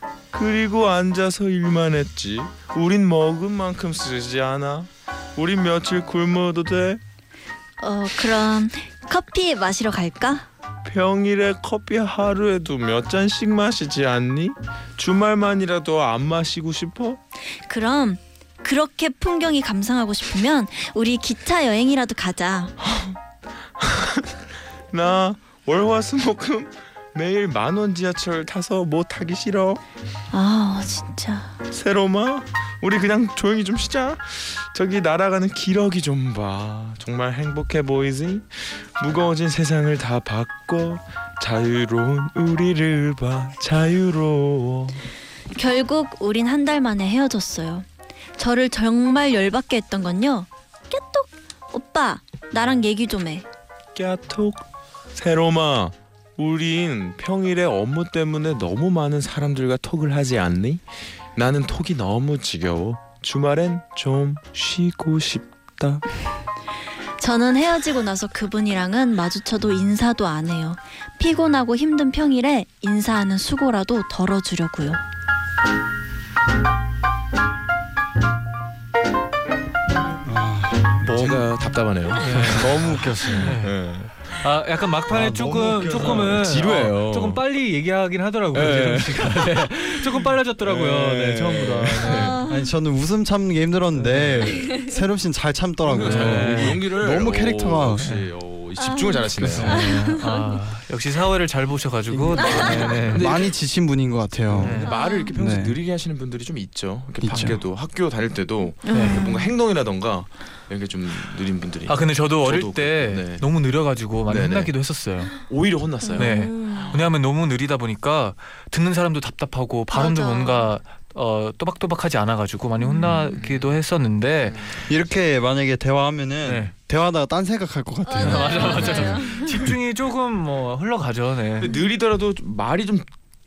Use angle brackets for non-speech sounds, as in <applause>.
그리고 앉아서 일만 했지. 우린 먹은 만큼 쓰지 않아. 우린 며칠 굶어도 돼. 어 그럼 커피 마시러 갈까? 평일에 커피 하루에도 몇 잔씩 마시지 않니? 주말만이라도 안 마시고 싶어? 그럼 그렇게 풍경이 감상하고 싶으면 우리 기차 여행이라도 가자. 나 월화수목금 매일 만원 지하철 타서 뭐 타기 싫어. 아 진짜 새로마 우리 그냥 조용히 좀 쉬자 저기 날아가는 기러기 좀 봐 정말 행복해 보이지 무거워진 세상을 다 바꿔 자유로운 우리를 봐 자유로워 결국 우린 한 달 만에 헤어졌어요. 저를 정말 열받게 했던 건요. 깨똑 오빠 나랑 얘기 좀 해. 까톡 새로마 우린 평일에 업무 때문에 너무 많은 사람들과 톡을 하지 않니 나는 톡이 너무 지겨워 주말엔 좀 쉬고 싶다 저는 헤어지고 나서 그분이랑은 마주쳐도 인사도 안 해요. 피곤하고 힘든 평일에 인사하는 수고라도 덜어주려고요. 제가 답답하네요 음. 너무 웃겼어요. 네. 예. 아 약간 막판에 아, 너무 조금 웃겨서 조금은 지루해요. 어, 조금 빨리 얘기하긴 하더라고요. 예. 지름 씨가. <laughs> 네. 조금 빨라졌더라고요. 예. 네, 처음보다. 네. 아니 저는 웃음 참는 게 힘들었는데 세롬 씨는 잘 아, 참더라고요. 네. 용기를 너무 캐릭터가- 네. 그렇죠. 오, 역시 오, 집중을 잘하시네요. 아, 역시 사회를 잘 음. 보셔가지고 네, 네. 많이 지친 분인 것 같아요. 네. 말을 이렇게 평소에 네. 느리게 하시는 분들이 좀 있죠. 이렇게 있죠. 밖에도 학교 다닐 때도 네. 음. 뭔가 행동이라던가 이렇게 좀 느린 분들이 아 근데 저도 어릴 저도 때 그렇고, 네. 너무 느려가지고 많이 네, 네. 혼나기도 했었어요. 오히려 혼났어요. 네. 음. 왜냐하면 너무 느리다 보니까 듣는 사람도 답답하고 발음도 맞아. 음. 뭔가 어, 또박또박하지 않아가지고 많이 혼나기도 했었는데 이렇게 만약에 대화하면은 네. 대화하다가 딴 생각할 것 같아요. 맞아, 맞아. 음. 집중이 조금 뭐 흘러가죠. 네. 근데 느리더라도 좀 말이 좀